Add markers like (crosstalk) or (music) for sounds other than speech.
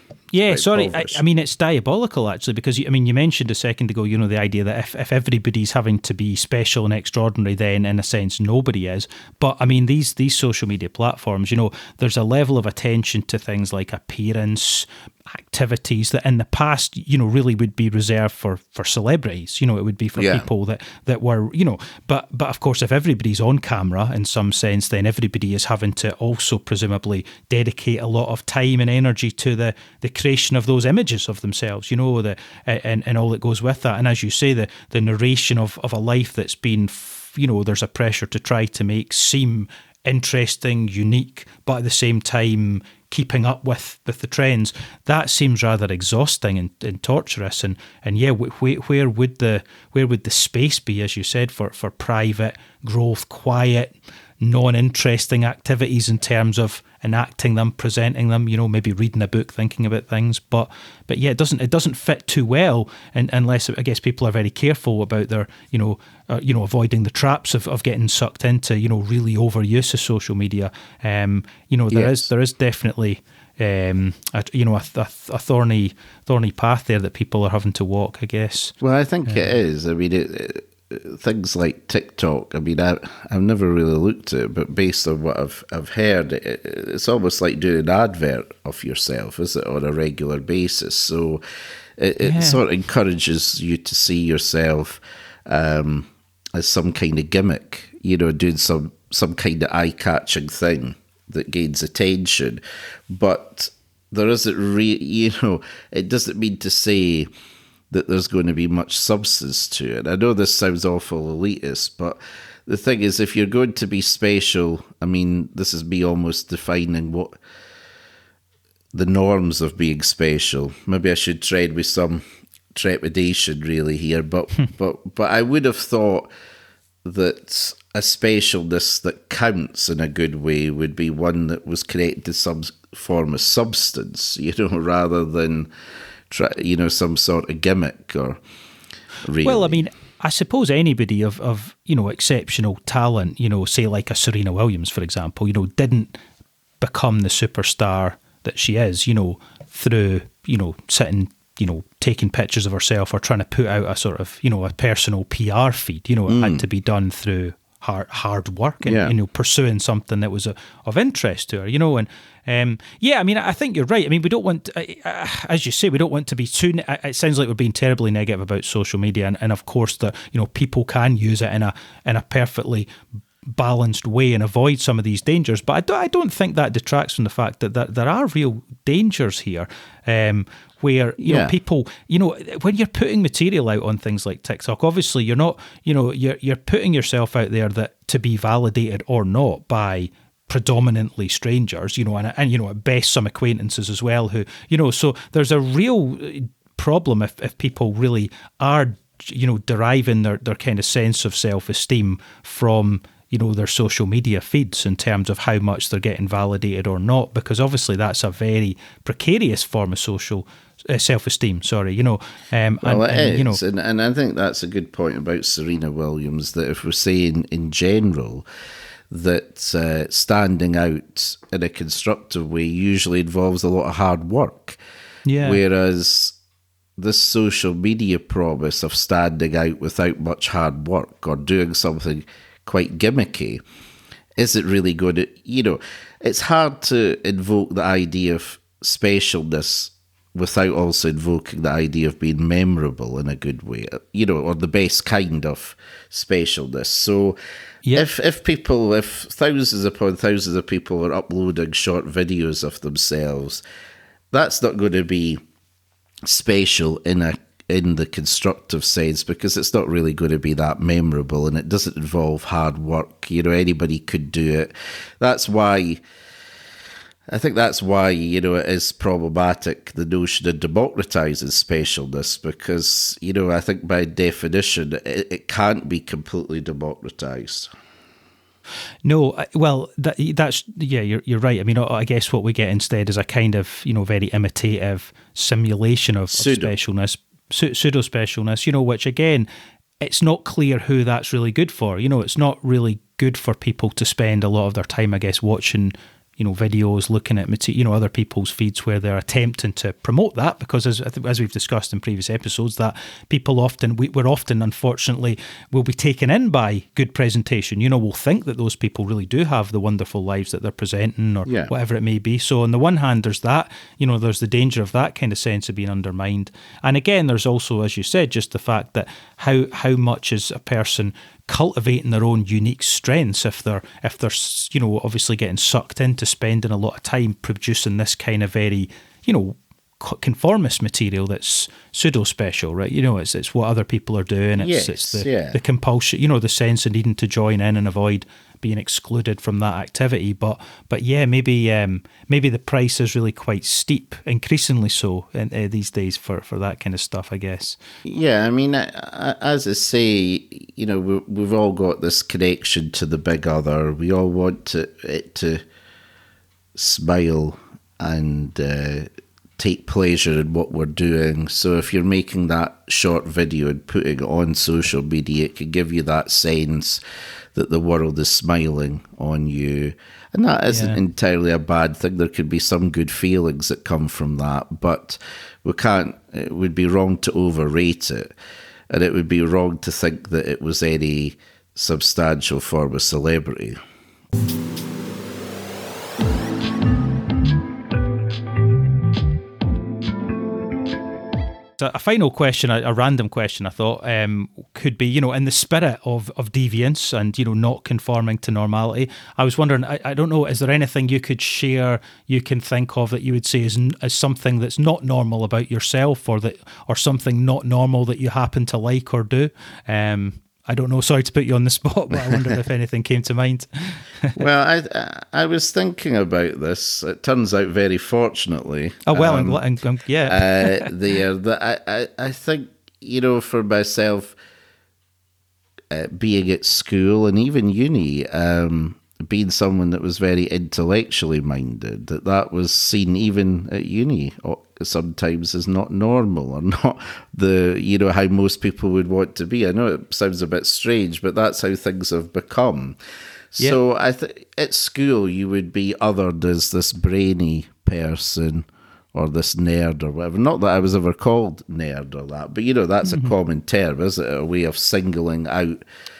Yeah, sorry. I, I, mean, it's diabolical actually because I mean, you mentioned a second ago, you know, the idea that if, if everybody's having to be special and extraordinary, then in a sense nobody is. But I mean, these these social media platforms, you know, there's a level of attention to things like appearance, activities that in the past, you know, really would be reserved for for celebrities. You know, it would be for yeah. people that that were, you know, but but of course, if everybody's on camera in some sense, then everybody is having to also presumably dedicate a lot of time and energy to the the creation of those images of themselves. You know, the and and all that goes with that. And as you say, the the narration of of a life that's been you know, there's a pressure to try to make seem interesting, unique, but at the same time, keeping up with, with the trends, that seems rather exhausting and, and torturous. And and yeah, where, where would the where would the space be, as you said, for for private growth, quiet, non-interesting activities in terms of enacting them, presenting them, you know, maybe reading a book, thinking about things. But but yeah, it doesn't it doesn't fit too well, and unless I guess people are very careful about their you know uh, you know avoiding the traps of, of getting sucked into you know really overuse of social media. Um, you know there yes. is there is definitely. Um, a, you know, a, a, a, thorny, thorny path there that people are having to walk. I guess. Well, I think it is. I mean, it, things like TikTok. I mean, I, I've never really looked at it, but based on what I've I've heard, it, it's almost like doing an advert of yourself, is it, on a regular basis? So it, it yeah. sort of encourages you to see yourself um, as some kind of gimmick, you know, doing some some kind of eye catching thing that gains attention, but there isn't really, you know, it doesn't mean to say that there's going to be much substance to it. I know this sounds awful elitist, but the thing is, if you're going to be special, I mean, this is me almost defining what the norms of being special. Maybe I should trade with some trepidation, really here, but hmm. but but I would have thought that a spatialness that counts in a good way would be one that was created to some form of substance, (laughs) you know, rather than try, you know, some sort of gimmick or. Really. Well, I mean, I suppose anybody of, of you know exceptional talent, you know, say like a Serena Williams, for example, you know, didn't become the superstar that she is, you know, through you know sitting, you know, taking pictures of herself or trying to put out a sort of you know a personal PR feed. You know, it mm. had to be done through hard hard work and yeah. you know pursuing something that was a, of interest to her. You know, and um, yeah, I mean, I think you're right. I mean, we don't want, uh, uh, as you say, we don't want to be too. It sounds like we're being terribly negative about social media, and, and of course, that you know people can use it in a in a perfectly balanced way and avoid some of these dangers. But I don't, I don't think that detracts from the fact that, that there are real dangers here. Um, where you yeah. know people, you know, when you're putting material out on things like TikTok, obviously you're not, you know, you're you're putting yourself out there that to be validated or not by predominantly strangers, you know, and, and you know, at best some acquaintances as well who, you know, so there's a real uh, problem if, if people really are, you know, deriving their, their kind of sense of self esteem from you know their social media feeds in terms of how much they're getting validated or not because obviously that's a very precarious form of social uh, self-esteem sorry you know um, well, and, and, you know and, and i think that's a good point about serena williams that if we're saying in general that uh, standing out in a constructive way usually involves a lot of hard work. Yeah. Whereas this social media promise of standing out without much hard work or doing something quite gimmicky, is it really going to, you know, it's hard to invoke the idea of specialness without also invoking the idea of being memorable in a good way, you know, or the best kind of specialness. So Yep. If if people, if thousands upon thousands of people are uploading short videos of themselves, that's not going to be spatial in a in the constructive sense because it's not really going to be that memorable and it doesn't involve hard work. You know, anybody could do it. That's why I think that's why, you know, it is problematic, the notion of democratizing specialness, because, you know, I think by definition, it, it can't be completely democratized. No, well, that, that's yeah, you're you're right. I mean, I guess what we get instead is a kind of you know very imitative simulation of, of specialness, pseudo specialness. You know, which again, it's not clear who that's really good for. You know, it's not really good for people to spend a lot of their time, I guess, watching you know videos, looking at you know other people's feeds where they're attempting to promote that because as as we've discussed in previous episodes, that people often we, we're often unfortunately will be taken in by good presentation. You know, we'll think that those people really do have the wonderful lives that they're presenting or yeah. whatever it may be. So on the one hand, there's that you know there's the danger of that kind of sense of being undermined, and again, there's also as you said just the fact that how how much is a person cultivating their own unique strengths if they're if they're you know obviously getting sucked into spending a lot of time producing this kind of very you know conformist material that's pseudo special right you know it's it's what other people are doing it's yes, it's the yeah. the compulsion you know the sense of needing to join in and avoid being excluded from that activity. But but yeah, maybe um, maybe the price is really quite steep, increasingly so in, uh, these days for, for that kind of stuff. I guess. Yeah, I mean, as I say, you know, we, we've all got this connection to the big other. We all want to, it to smile and. Uh, take pleasure in what we're doing. So if you're making that short video and putting it on social media, it can give you that sense that the world is smiling on you. And that isn't yeah. entirely a bad thing. There could be some good feelings that come from that, but we can't, it would be wrong to overrate it. And it would be wrong to think that it was any substantial form of celebrity. A final question, a, a, random question, I thought um, could be, you know, in the spirit of, of deviance and, you know, not conforming to normality. I was wondering, I, I don't know, is there anything you could share, you can think of that you would say is, is something that's not normal about yourself or that, or something not normal that you happen to like or do? Um, I don't know. Sorry to put you on the spot, but I wondered if (laughs) anything came to mind. well, I (laughs) I was thinking about this. It turns out very fortunately. Oh well, um, I'm, I'm, yeah. uh, there, that I, I I think you know for myself, uh, being at school and even uni, um, being someone that was very intellectually minded, that that was seen even at uni sometimes is not normal or (laughs) not the you know how most people would want to be. I know it sounds a bit strange, but that's how things have become. Yep. So I think at school you would be othered as this brainy person or this nerd or whatever. Not that I was ever called nerd or that, but you know that's mm-hmm. a common term, is it? A way of singling out